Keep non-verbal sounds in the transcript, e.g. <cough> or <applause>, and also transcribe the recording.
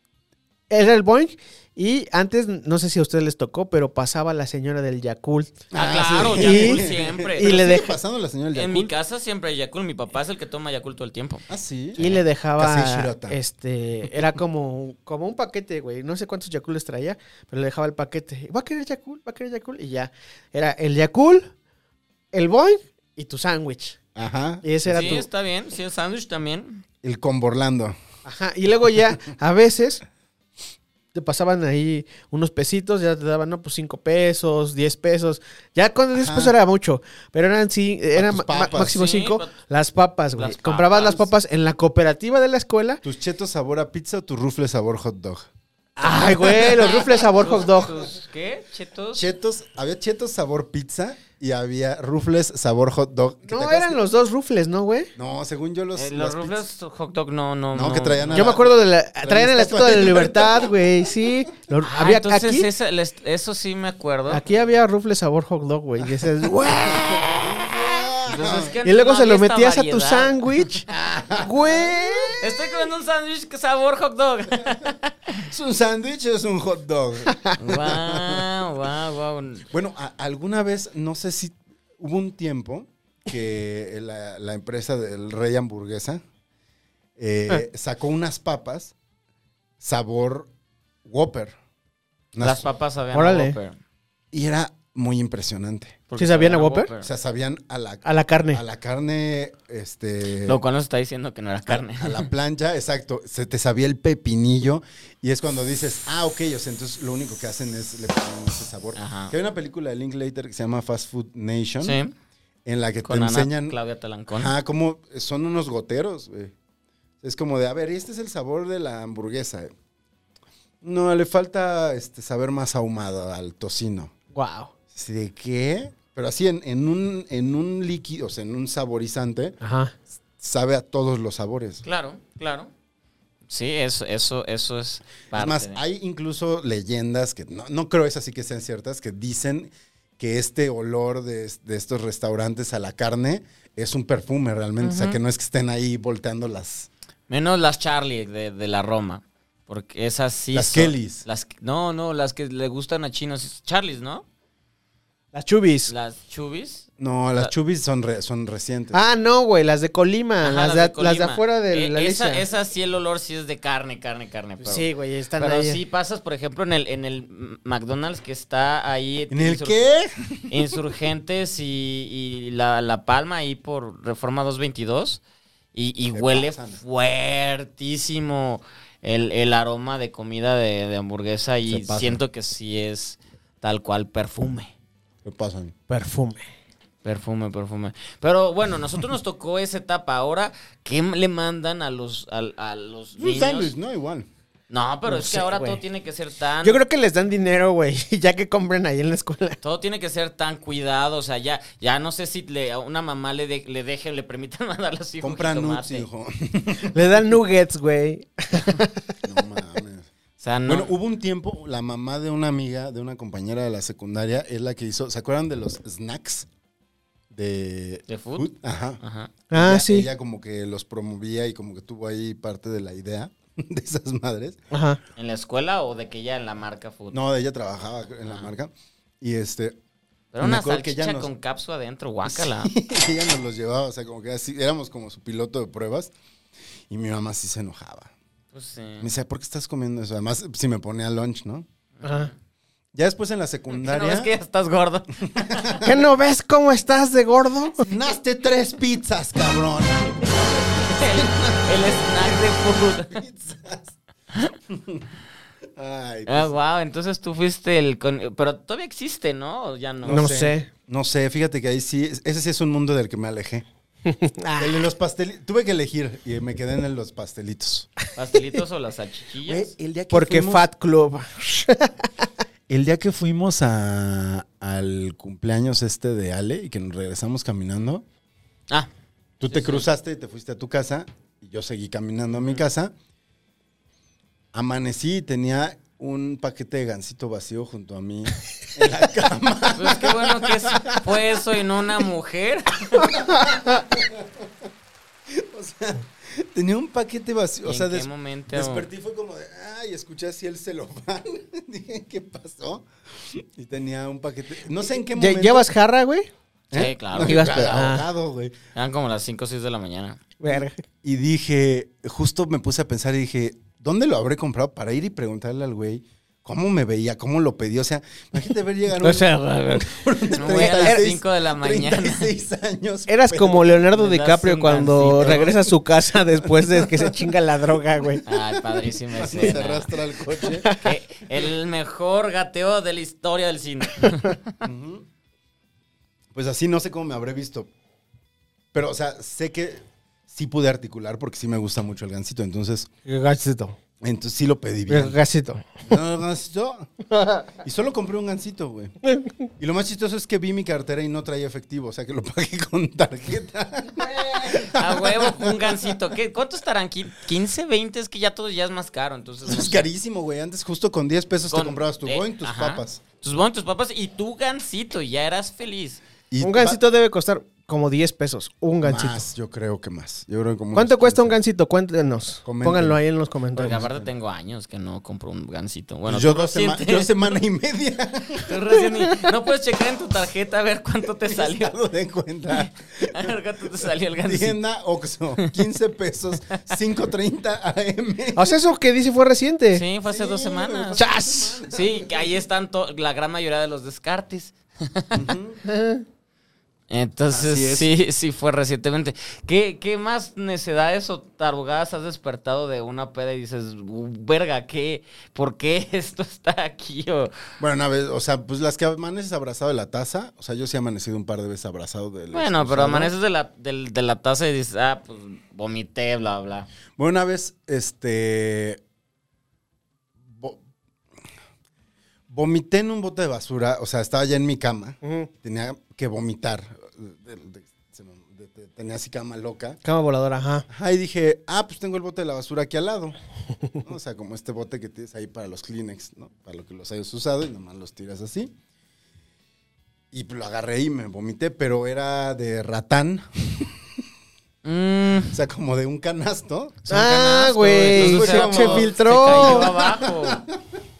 Era el Boeing. Y antes, no sé si a ustedes les tocó, pero pasaba la señora del Yakult. Ah, Ah, claro, sí. Yakult Y- siempre. y le ¿Sigue deja- pasando la señora del en Yakult? mi casa siempre hay Yakult. Mi papá es el que toma Yakult todo el tiempo. Ah, sí. Y le Casey dejaba. Shirota. Este. Era como, como un paquete, güey. No sé cuántos Yakult les traía, pero le dejaba el paquete. Va a querer Yakult, va a querer Yakult. Y ya. Era el Yakult, el Boeing y tu sándwich. Ajá. Y ese era sí, tu. está bien. Sí, el sándwich también. El comborlando. Ajá, y luego ya, a veces, te pasaban ahí unos pesitos, ya te daban, no, pues 5 pesos, 10 pesos. Ya cuando 10 Ajá. pesos era mucho, pero eran sí, eran tus ma- papas. ma- máximo Sí, 5. pa- las papas, güey. Las Comprabas las papas. papas en la cooperativa de la escuela. ¿Tus chetos sabor a pizza o tu rufle sabor hot dog? Ay, güey, los rufles sabor hot dog. Tus- ¿Qué? ¿Chetos? Chetos, había chetos sabor pizza y había rufles sabor hot dog. ¿Te No, acuerdas eran que- los dos rufles, ¿no, güey? No, según yo los... Eh, las los rufles mm, hot dog no, no. No, que traían a- Yo me <laughs> acuerdo de la. Traían el la estatuto de la Estatua de la libertad, güey, sí. Lo- Ah, había, entonces aquí, esa- les- eso sí me acuerdo. aquí había rufles sabor hot dog, güey. Y ese es, güey. Entonces, Pues es que Y luego no se lo había esta metías a tu variedad. sándwich. Güey. Estoy comiendo un sándwich que sabor hot <laughs> dog. ¿Es un sándwich o es un hot dog? wow, wow, wow. Bueno, a- alguna vez, no sé si hubo un tiempo que <laughs> la, la empresa del Rey Hamburguesa eh, Ah. sacó unas papas sabor Whopper. Unas- Las papas sabían Órale. a Whopper. y era muy impresionante. Porque sabían a Whopper? O sea, sabían a la, A la carne. a la carne, este... Lo cual nos está diciendo que Ah, no era carne. A la plancha, exacto. Se te sabía el pepinillo. Y es cuando dices, ah, ok, o sea, entonces lo único que hacen es le ponen ese sabor. Ajá. Que hay una película de Linklater que se llama Fast Food Nation. Sí. En la que Con te Ana enseñan. Claudia Talancón. Ajá, como son unos goteros, güey. Es como de, a ver, este es el sabor de la hamburguesa. eh. No, le falta este saber más ahumado al tocino. Wow. Así ¿De qué? Pero así en, en un, en un líquido, o sea, en un saborizante, Ajá. sabe a todos los sabores. Claro, claro. Sí, eso, eso, eso es parte. Es más, de- hay incluso leyendas que no, no creo es así que sean ciertas, que dicen que este olor de, es- de estos restaurantes a la carne es un perfume realmente. O sea, que no es que estén ahí volteando las. Menos las Charlie de, de la Roma. Porque esas sí. Las son- Kellys. Las, que- no, no, las que le gustan a chinos. Charlies, ¿no? Las chubis. Las chubis. No, las La- chubis son, re- son recientes. Ah, no, güey, las de Colima, Ajá, Ah, las, de, las de Colima. afuera de Eh, la esa, lista. esa sí, el olor sí es de carne, carne, carne. Pero, Sí, güey, están pero ahí. sí pasas, por ejemplo, en el, en el McDonald's que está ahí. ¿En el insur- qué? Insurgentes y, y la, La Palma ahí por Reforma 222. Y, y huele pasan. fuertísimo el, el aroma de comida de, de hamburguesa. Se Y pasan. siento que sí es tal cual perfume. ¿Qué pasan? Perfume. Perfume, perfume. Pero bueno, nosotros nos tocó esa etapa. Ahora, ¿qué le mandan a los, a, a los Un niños? sándwich, no, igual. No, pero No es que sé, ahora güey. todo tiene que ser tan... Yo creo que les dan dinero, güey, <laughs> ya que compren ahí en la escuela. Todo tiene que ser tan cuidado, o sea, ya, ya no sé si le, a una mamá le, de- le deje, le <laughs> permitan mandarle así un Compra nuts, jitomate. <laughs> hijo. Le dan nuggets, güey. No mames. O sea, no. Bueno, hubo un tiempo, la mamá de una amiga, de una compañera de la secundaria, es la que hizo, ¿se acuerdan de los snacks? De, ¿De food? Ajá. Ajá. Ah, Ella- sí. Ella como que los promovía y como que tuvo ahí parte de la idea <laughs> de esas madres. Ajá. ¿En la escuela o de que ya en la marca food? No, ella trabajaba en Ah. la marca. Y este, <laughs> Pero me una acuerdo que ya Pues salchicha nos- con cápsula adentro, guácala. ella nos los llevaba, o sea, como que así, éramos como su piloto de pruebas. Y mi mamá sí se enojaba. Pues, sí. Me decía, ¿por qué estás comiendo eso? Además, si me ponía lunch, ¿no? Ajá. Ya después en la ¿No secundaria. <laughs> ves que ya estás gordo? ¿Qué no ves cómo estás de gordo? ¡Naste tres pizzas, cabrón! el, el snack de food. <laughs> Ay, pues, Ah, wow, entonces tú fuiste el... con- Pero todavía existe, ¿no? ¿O Ya no. No sé. No sé, fíjate que ahí sí, ese sí es un mundo del que me <laughs> alejé. Ah. El de los pastelitos, tuve que elegir y me quedé en el de los pastelitos. ¿Pastelitos o las salchichillas? el día que Porque fuimos, Fat Club. el día que fuimos a- al cumpleaños este de Ale y que nos regresamos caminando, Ah, tú te cruzaste y te fuiste a tu casa y yo seguí caminando a mi casa. Amanecí y tenía un paquete de gansito vacío junto a mí en la cama. pues qué bueno que es- fue eso y no una mujer. O sea, tenía un paquete vacío. <laughs> ¿Y O en sea, qué des- momento? desperté y fue como de, ay, escuché así el celofán. <laughs> Dije, ¿qué pasó? Y tenía un paquete. No sé en qué ¿Lle- momento. ¿Llevas jarra, güey? Sí, claro. ¿Eh? No, Ibas claro, pe- ah. ahogado, güey. Eran como las 5 o 6 de la mañana. Verga. Y dije, justo me puse a pensar y dije, ¿dónde lo habré comprado? Para ir y preguntarle al güey. ¿Cómo me veía? ¿Cómo lo pedí? O sea, imagínate ver llegar un... O sea, güey, un de No, güey, a las 36, 5 de la mañana. 36 años. Eras como Leonardo Me das DiCaprio un cuando gancito. regresa a su casa después de que se chinga la droga, güey. Ay, padrísima Cuando se escena. arrastra al coche. Que El mejor gateo de la historia del cine. Pues así no sé cómo me habré visto. Pero, o sea, sé que sí pude articular porque sí me gusta mucho el gansito. Entonces, Gasito. entonces sí lo pedí bien. Gasito. No, gansito. Y solo compré un gansito, güey. Y lo más chistoso es que vi mi cartera y no traía efectivo. O sea, que lo pagué <laughs> con tarjeta. Pues A huevo, un gancito. ¿Qué, ¿Cuánto estarán? ¿Qui- ¿15, 20? Es que ya todo ya es más caro. Entonces, no Es sé. carísimo, güey. Antes justo con 10 pesos Con- te comprabas tu eh, boing, tus ajá. papas. Tus boing, tus papas y tu gancito. Y ya eras feliz. Y Un gancito debe costar como 10 pesos. Un pa- gancito. Más, yo creo que más. Yo creo que como ¿Cuánto unos cuesta un 15. gancito? Cuéntenos. Comenten. Pónganlo ahí en los Porque comentarios. aparte tengo años que no compro un gancito. Bueno, pues, eh. yo, tú dos sema- reciente- yo semana y media. <laughs> <laughs> tú recién y- no puedes checar en tu tarjeta a ver cuánto <laughs> te <laughs> salió. Estado de cuenta. A ver cuánto te salió el gancito. Tienda Oxxo, 15 pesos, 5.30 AM. O sea, eso que dice fue reciente. Sí, fue hace dos semanas. ¡Chas! Sí, que ahí están to- la gran mayoría de los descartes. Así Entonces, es. sí, sí fue recientemente. ¿Qué, ¿Qué más necedades o tarugadas has despertado de una peda y dices, verga, ¿qué? ¿Por qué <laughs> esto está aquí? O, Bueno, una vez, o sea, pues las que amaneces abrazado de la taza, o sea, yo sí he amanecido un par de veces abrazado de la bueno, excusado. pero amaneces de la, del- de la taza y dices, ah, pues vomité, bla, bla. Bueno, una vez, este. vo- Vomité en un bote de basura, o sea, estaba ya en mi cama, tenía que vomitar, eh, de- de- se me- de- de- tenía así cama loca. Cama voladora, ajá. Ajá, y dije, ah, pues tengo el bote de la basura aquí al lado. ¿no? O sea, como este bote que tienes ahí para los Kleenex, ¿no? Para lo que los hayas usado y nomás los tiras así. Y pues, lo agarré y me vomité, pero era de ratán, <laughs> Mm, o sea, como de un canasto. son ah, canastos, güey. entonces Se, era se como- filtró. Se cayó abajo.